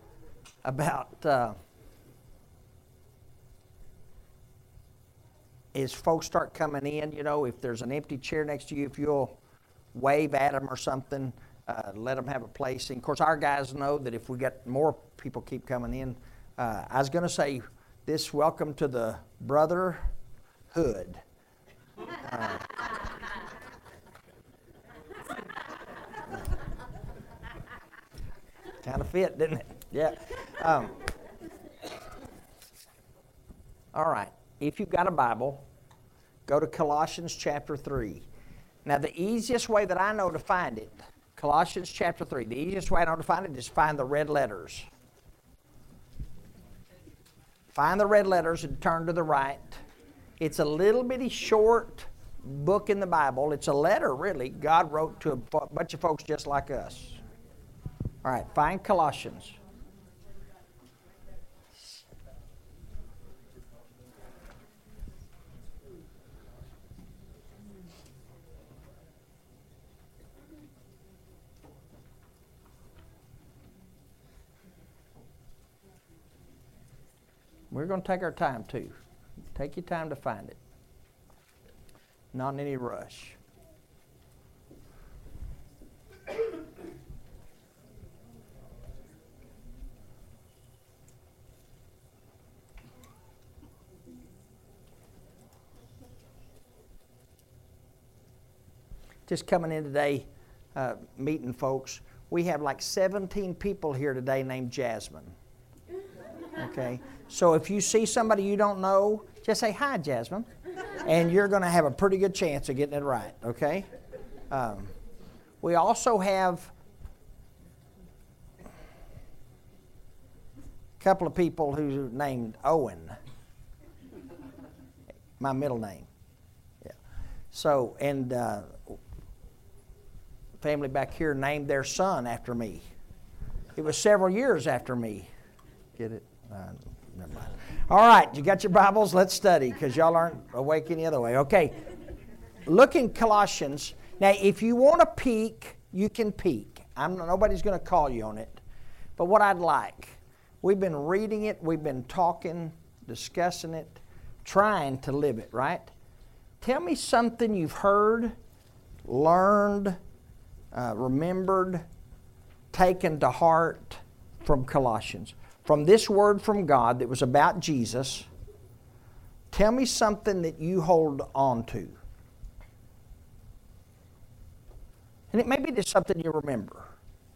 about uh, as folks start coming in, you know, if there's an empty chair next to you, if you'll wave at them or something, uh, let them have a place. And of course, our guys know that if we get more people keep coming in, uh, I was going to say this welcome to the brotherhood. Kind of fit, didn't it? Yeah. Um, all right. If you've got a Bible, go to Colossians chapter 3. Now, the easiest way that I know to find it, Colossians chapter 3, the easiest way I know to find it is find the red letters. Find the red letters and turn to the right. It's a little bitty short book in the Bible. It's a letter, really, God wrote to a bunch of folks just like us. All right, find Colossians. We're going to take our time too. Take your time to find it. Not in any rush. Just coming in today, uh, meeting folks. We have like 17 people here today named Jasmine. Okay? So if you see somebody you don't know, just say, Hi, Jasmine. And you're going to have a pretty good chance of getting it right, okay? Um, we also have a couple of people who named Owen, my middle name. Yeah. So, and uh, family back here named their son after me. It was several years after me. Get it? Uh, never mind. All right, you got your Bibles? Let's study because y'all aren't awake any other way. Okay, look in Colossians. Now, if you want to peek, you can peek. I'm, nobody's going to call you on it. But what I'd like, we've been reading it, we've been talking, discussing it, trying to live it, right? Tell me something you've heard, learned, uh, remembered, taken to heart from Colossians from this word from God that was about Jesus, tell me something that you hold on to. And it may be just something you remember.